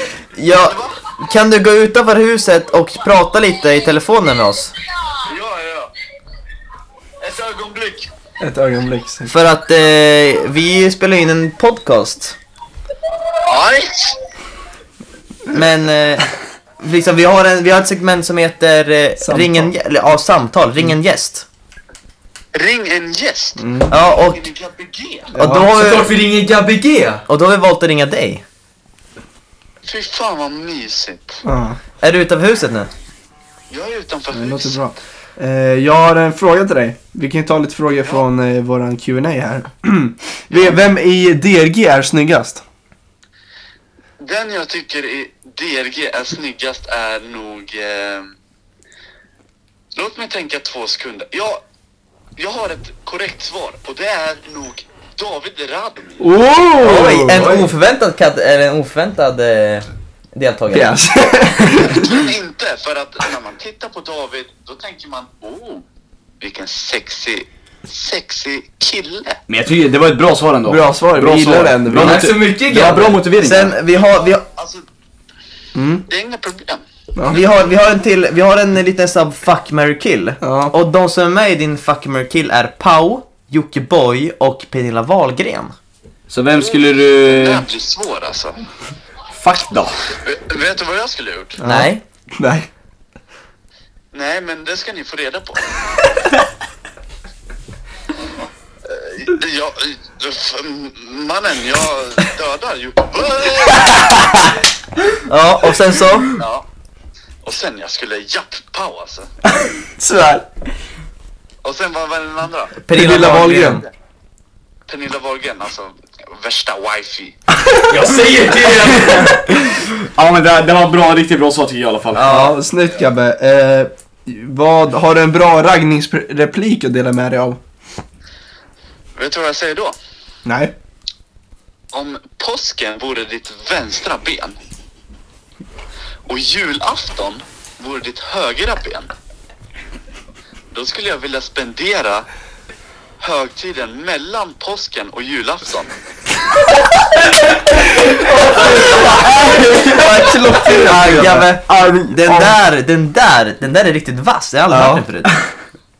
ja, kan du gå utanför huset och prata lite i telefonen med oss? Ja, ja. Ett ögonblick. Ett ögonblick. sen. För att eh, vi spelar in en podcast. Alright. Men eh, liksom, vi, har en, vi har ett segment som heter eh, Samtal. ring en, gä- eller, ja, samtal, ring en gäst. Ring en gäst. Ja, och, Är det Gabby G? och, då har vi, Såklart vi ringer Gabby G! och då har vi valt att ringa dig. Fy fan vad mysigt. Ja, Är du utanför huset nu? Jag är utanför det låter huset. bra. Eh, jag har en fråga till dig. Vi kan ju ta lite frågor från eh, våran Q&A här. Vi- Vem i DRG är snyggast? Den jag tycker i DRG är snyggast är nog... Eh... Låt mig tänka två sekunder. Ja, jag har ett korrekt svar och det är nog David Radomir. Oh! Oj, en oförväntad, kat- eller en oförväntad eh, deltagare. Pjäs. Men inte, för att när man tittar på David då tänker man oh, vilken sexig, sexig kille. Men jag tycker det var ett bra svar ändå. Bra svar, vi gillar svar. den. Bra Tack moti- så mycket det var grabbar! bra motivering. Sen, vi har, vi har Alltså, Mm. det är inga problem. Vi har, vi har en till, vi har en liten snabb fuck, marry, kill. Ja. Och de som är med i din fuck, marry, kill är Pau, Jockiboi och Pernilla Wahlgren. Så vem skulle du... Det här blir svår alltså. Fuck då. Vet- Vet du vad jag skulle ha gjort? Nej. Nej. Nej, men det ska ni få reda på. Eh, Jag, eh, f- mannen, jag dödar ju. Ja, och sen så? Ja. Och sen jag skulle japp-pow alltså. Sådär. Och sen vad var den andra? Pernilla Wahlgren. Pernilla Wahlgren alltså. Värsta wifi. Jag säger till er! Ja men det, det var bra, riktigt bra svar tycker jag i alla fall. Ja, snyggt Gabbe. Eh, vad, har du en bra raggningsreplik att dela med dig av? Vet du vad jag säger då? Nej. Om påsken vore ditt vänstra ben och julafton vore ditt högra ben. Då skulle jag vilja spendera högtiden mellan påsken och julafton. Ja, Gabbe, den där, den där, den där är riktigt vass, jag har aldrig hört den förut.